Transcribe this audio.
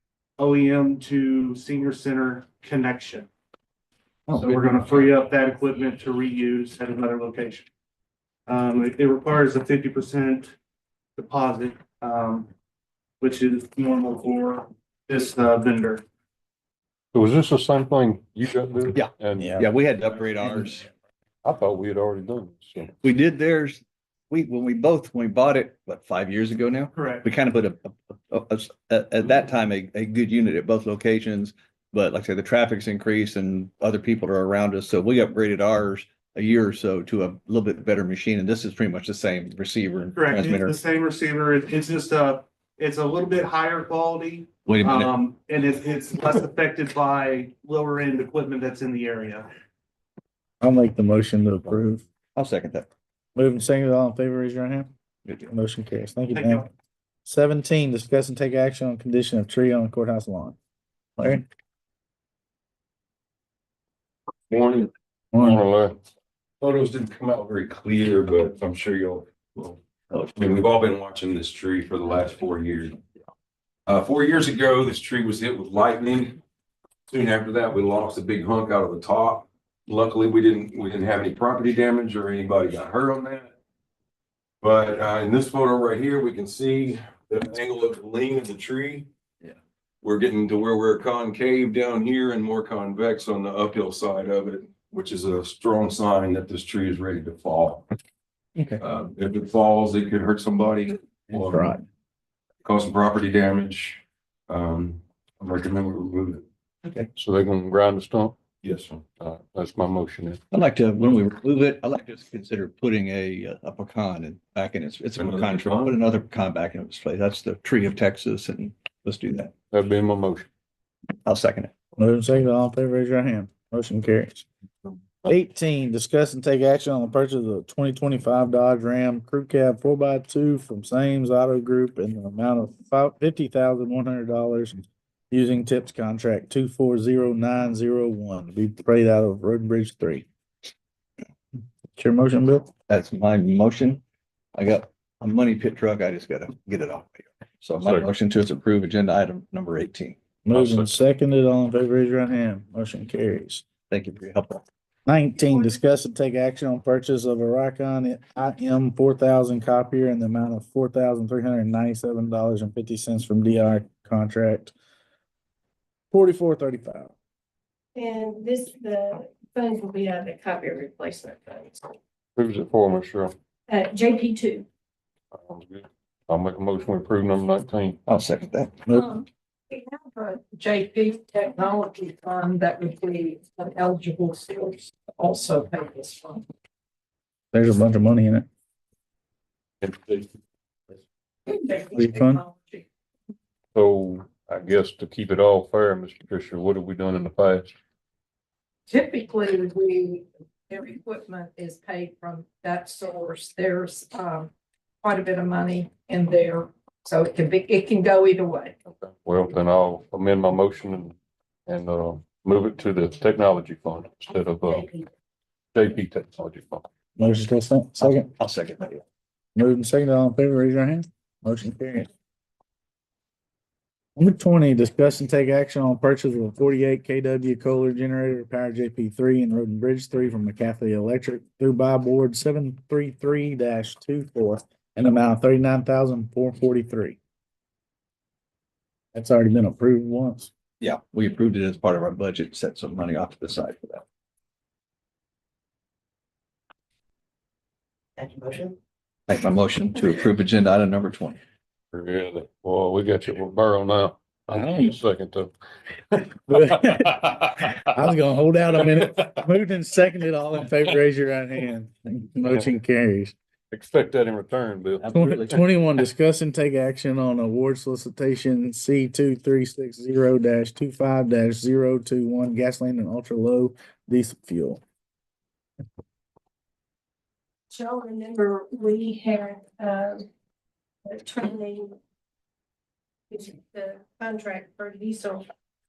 OEM to senior center connection. Oh, So we're gonna free up that equipment to reuse at another location. Um, it, it requires a fifty percent deposit, um, which is normal for this uh, vendor. Was this the same thing you got there? Yeah. And Yeah, we had to upgrade ours. I thought we had already done this. so. We did theirs. We, when we both, when we bought it, what, five years ago now? Correct. We kind of put a, a- a- a- a- at that time, a, a good unit at both locations. But like I said, the traffic's increased and other people are around us. So we upgraded ours a year or so to a little bit better machine. And this is pretty much the same receiver and Correct. It's transmitter. the same receiver. It- It's just a, it's a little bit higher quality. Wait a minute. Um, and it's, it's less affected by lower end equipment that's in the area. I'll make the motion to approve. uh, I'll second that. Moving second, all in favor, raise your right hand. Motion carries. Thank you, Thank you. Dan. Seventeen, discuss and take action on condition of tree on courthouse lawn. Larry? Morning. Morning. Photos didn't come out very clear, but I'm sure you'll, will Oh, I mean, we've all been watching this tree for the last four years. Uh, four years ago, this tree was hit with lightning. Soon after that, we lost a big hunk out of the top. Luckily, we didn't, we didn't have any property damage or anybody got hurt on that. But, uh, in this photo right here, we can see the angle of the lean of the tree. Yeah. We're getting to where we're concave down here and more convex on the uphill side of it, which is a strong sign that this tree is ready to fall. Okay. Uh, if it falls, it could hurt somebody or Right. cause some property damage. Um, I recommend we remove it. So they're gonna grind the stump? Yes, sir. Uh, that's my motion. I'd like to, when we remove it, I'd like to consider putting a, a pecan in, back in its, it's a Another pecan tree, pecan? put another pecan back in its place. That's the tree of Texas and let's do that. That'd be my motion. I'll second it. Moving second, all in favor, raise your right hand. Motion carries. Eighteen, discuss and take action on the purchase of the twenty twenty-five Dodge Ram Crew Cab four x two from Sames Auto Group in the amount of five, fifty thousand one hundred dollars using tips contract two four zero nine zero one to be paid out of Road and Bridge three. It's your motion, Bill? That's my motion. I got a money pit truck. I just gotta get it off. here. So my Second. motion to approve agenda item number eighteen. Moving seconded, all in favor, raise your right hand. Motion carries. Thank you for your help. Nineteen, discuss and take action on purchase of a Rikon IM four thousand copier in the amount of four thousand three hundred and ninety-seven dollars and fifty cents from DI contract. Forty-four thirty-five. And this, the funds will be out of the copier replacement funds. Who's it for, Mr. Cheryl? Uh, JP two. Sounds good. I'll make a motion to approve number nineteen. I'll second that. Um, We have a JP Technology Fund that would be an eligible source to also pay this fund. There's a bunch of money in it. Refund? So I guess to keep it all fair, Mr. Fisher, what have we done in the past? Typically, we, their equipment is paid from that source. There's, um, quite a bit of money in there. So it can be, it can go either way. Well, then I'll amend my motion and, and, uh, move it to the technology fund instead of, uh, JP Technology Fund. Motion to second, second, I'll second that. moving second, all in favor, raise your hand. Motion carries. Number twenty, discuss and take action on purchase of a forty-eight KW Kohler generator to power JP three and Road and Bridge three from McCaffrey Electric through by board seven three three 24 in amount of thirty-nine thousand four forty-three. That's already been approved once. Yeah, we approved it as part of our budget, set some money off to the side for that. That's motion? Make my motion to approve agenda item number twenty. Really? Well, we got you with Burrow now. I'll give you a second though. I was gonna hold out a minute. Moved and seconded, all in favor, raise your right hand. Motion carries. Expect that in return, Bill. Twenty- Twenty-one, discuss and take action on award solicitation C two three six zero dash two five dash zero two one gasoline and ultra-low diesel fuel. Y'all remember we had, um, the training. which is The contract for diesel.